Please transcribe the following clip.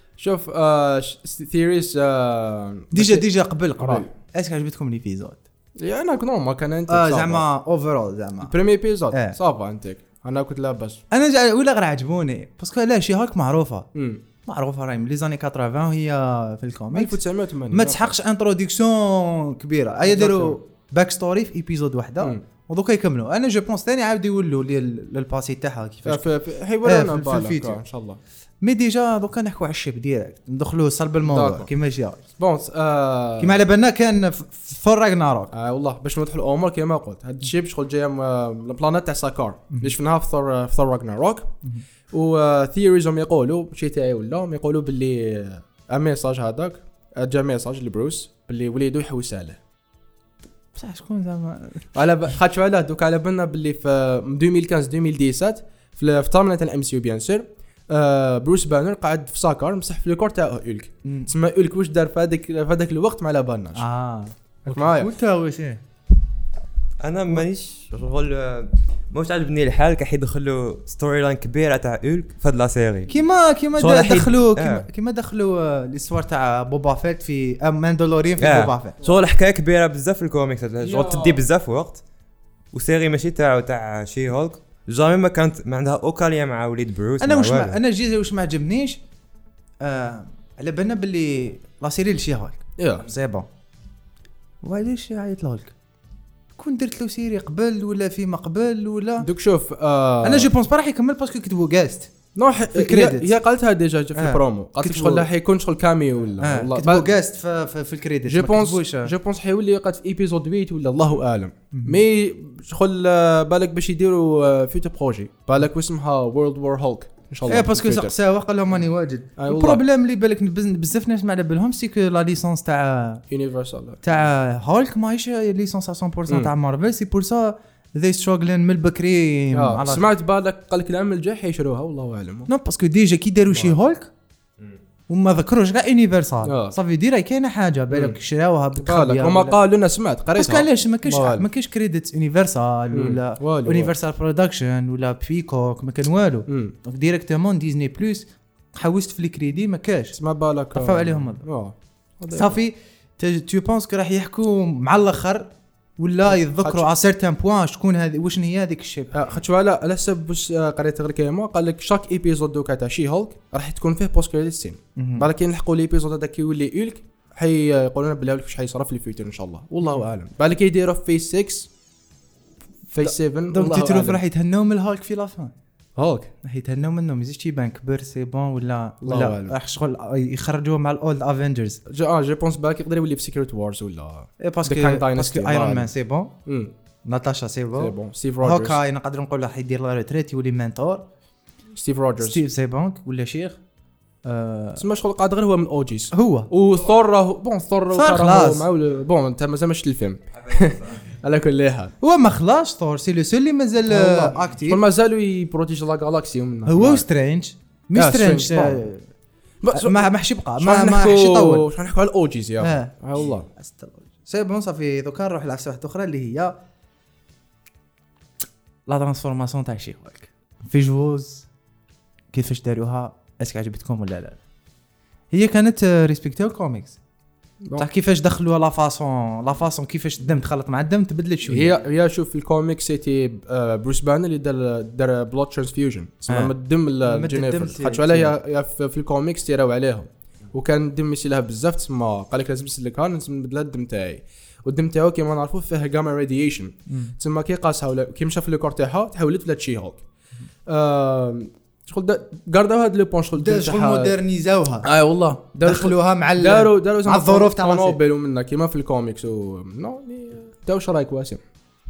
شوف آه، ثيريز آه، ديجا ديجا قبل قبل قبل. اسك عجبتكم ليبيزود انا كنت نورمال كان انت اه زعما اوفرول زعما بريمي بيزود إيه. آه. صافا انت انا كنت لاباس انا جا... ولا غير عجبوني باسكو لا شي هاك معروفه مم. معروفه راهي من لي زاني 80 هي في الكوميكس 1980 ما تسحقش انتروديكسيون كبيره ايا داروا باك ستوري في ايبيزود وحده مم. ودوكا يكملوا انا جو بونس ثاني عاودوا يولوا لل- للباسي تاعها كيفاش في في حي آه، ولا انا في- في بالك الفيديو. آه، ان شاء الله مي ديجا دوكا نحكوا على الشيب ديريكت ندخلوا صلب الموضوع داكور. كيما جا بون آه كيما على بالنا كان ف- فور راجناروك آه والله باش نوضح الامور كما قلت هاد الشيب شغل جايه من آه، من البلانات تاع ساكار اللي شفناها في ثور آه، في ثور راجناروك و آه، theories هم يقولوا شي تاعي ولا هم يقولوا باللي آه، الميساج هذاك آه، جا ميساج لبروس باللي وليدو يحوس عليه بصح شكون زعما على ب... خاطش علاه دوك على بالنا باللي في من 2015 2017 في ال- في تامنة تاع الام سي بيان سير آه بروس بانر قاعد في ساكار مسح في الكور تاع هولك تسمى هولك واش دار في هذاك في هذاك الوقت ما على بالناش اه راك معايا وانت وش ايه انا مانيش شغل مش عاجبني الحال كح يدخلوا ستوري لاين كبيره تاع اولك في هاد لا سيري كيما كيما صار د- الحين- دخلوا آه. كيما- كيما دخلوا آه، الاسوار تاع بوبا فيت في آه، ماندلورين في آه. بوبا فيت شغل حكايه كبيره بزاف في الكوميكس هاد- يا. شغل تدي بزاف وقت وسيري ماشي تاعو تاع شي هولك جامي ما كانت ما عندها اوكاليا مع وليد بروس انا مع وش والو. ما انا جيت وش ما عجبنيش آه على بالنا باللي لا سيري لشي هولك يا سي بون وعلاش عيط لهولك كون درت له سيري قبل ولا فيما قبل ولا دوك شوف آه، انا جو بونس با راح يكمل باسكو كتبوا جاست نو ح... الكريديت. هي قالتها ديجا في آه. البرومو قالت لك كتبوا- شغل حيكون شغل كامي ولا آه والله كتبوا بل- جاست في, في, في الكريديت جو ما بونس كتبوش، آه. جو بونس حيولي قد في ايبيزود 8 ولا الله اعلم مي شغل آه، بالك باش يديروا آه، فيوتر بروجي بالك واسمها وورلد وور هولك ان شاء الله ايه باسكو في الفيوتر. سقساوه قال لهم راني واجد أي والله. البروبليم اللي بالك بز- بزاف ناس ما على بالهم سيكو لا ليسونس تاع يونيفرسال تاع هولك ماهيش ليسونس 100% تاع مارفل سي بور سا ذي ستراغلين من البكري آه، على- سمعت بالك قال لك العام الجاي حيشروها والله اعلم نو باسكو ديجا كي داروا شي هولك وما ذكروش كاع آه. يونيفرسال صافي ديرا كاينه حاجه مم. بالك شراوها بالك بالخبية هما ولا- قالوا انا سمعت باسكو قريتها علاش ما كاينش والو. ما كاينش كريديت يونيفرسال مم. ولا والو، والو. يونيفرسال برودكشن ولا بيكوك ما كان والو مم. دونك ديريكتومون ديزني بلوس حوست في الكريدي ما كاش سمع بالك طفاو آه، عليهم هذا. آه. صافي تو بونس راح يحكوا مع الاخر ولا يتذكروا على سيرتان بوان شكون هذه واش هي هذيك الشيب آه، خاطش على على حسب واش آه، قريت غير كيما قال لك شاك ايبيزود دوكا تاع شي هولك راح تكون فيه بوست كريديت سين بعد كي نلحقوا ليبيزود هذاك يولي اولك حي يقولوا لنا بلا واش حيصرف في الفيوتر ان شاء الله والله اعلم بعد كي يديروا في 6 في 7 دونك والله تتروف راح اعلم يتهناو من الهالك في لافان هولك راح يتهناو منه ما يزيدش يبان كبر سي بون ولا الله ولا أعلم. راح شغل آه، يخرجوه مع الاولد افنجرز جو اه جو بونس بالك يقدر يولي في سيكريت وورز ولا إيه، باسكو The Kang Dynasty، باسكو الله ايرون أعلم. مان سي بون امم ناتاشا سي سي بون بون ستيف روجرز هوكاي نقدر نقول راح يدير لا ريتريت يولي منتور ستيف روجرز ستيف سي بونك ولا شيخ آه، تسمى شغل قاد غير هو من اوجيز هو وثور راهو بون ثور راهو- ثور راهو خلاص. مع ال- بون انت مازال ما شفت الفيلم على كل حال هو ما خلاش ثور سي لو سول اللي مازال آه، اكتيف شغل مازالوا يبروتيج لا جالاكسي ومنها هو سترينج مش آه، سترينج سترينج آه، بس- ما ما حش يبقى ما شحال ما نحكوا- حش يطول شحال نحكوا على الاوجيز يا آه. أخي. آه والله سي بون صافي دوكا نروح لعفسه واحده اخرى اللي هي لا ترانسفورماسيون تاع شي هولك في جوز كيفاش داروها اسك عجبتكم ولا لا هي كانت ريسبكتيو الكوميكس بون. تاع كيفاش دخلوها لا فاسون لا فاسون كيفاش الدم تخلط مع الدم تبدلت شويه هي هي شوف في الكوميك سيتي آه، بروس بان اللي دار دار بلوت ترانسفيوجن آه. مد الدم مد الدم الجينيفر سي- خاطش عليها هي- هي في في الكوميك سيراو عليهم وكان الدم يسيلها بزاف تسمى قال لك لازم نسلك هان لازم نبدل الدم تاعي والدم تاعو كيما نعرفوا فيه جاما راديشن مم. تسمى كي قاسها ولا كي مشى في الكور تاعها تحولت ولا تشي هولك آه، شغل دا- قارداو هاد لو بون شغل الدم شغل تاعها- مودرنيزاوها اه والله داروا شغل- دخلوها مع ال- داروا داروا مع الظروف تاع راسي. نوبل ومنا كيما في الكوميكس و نو تا واش رايك واسم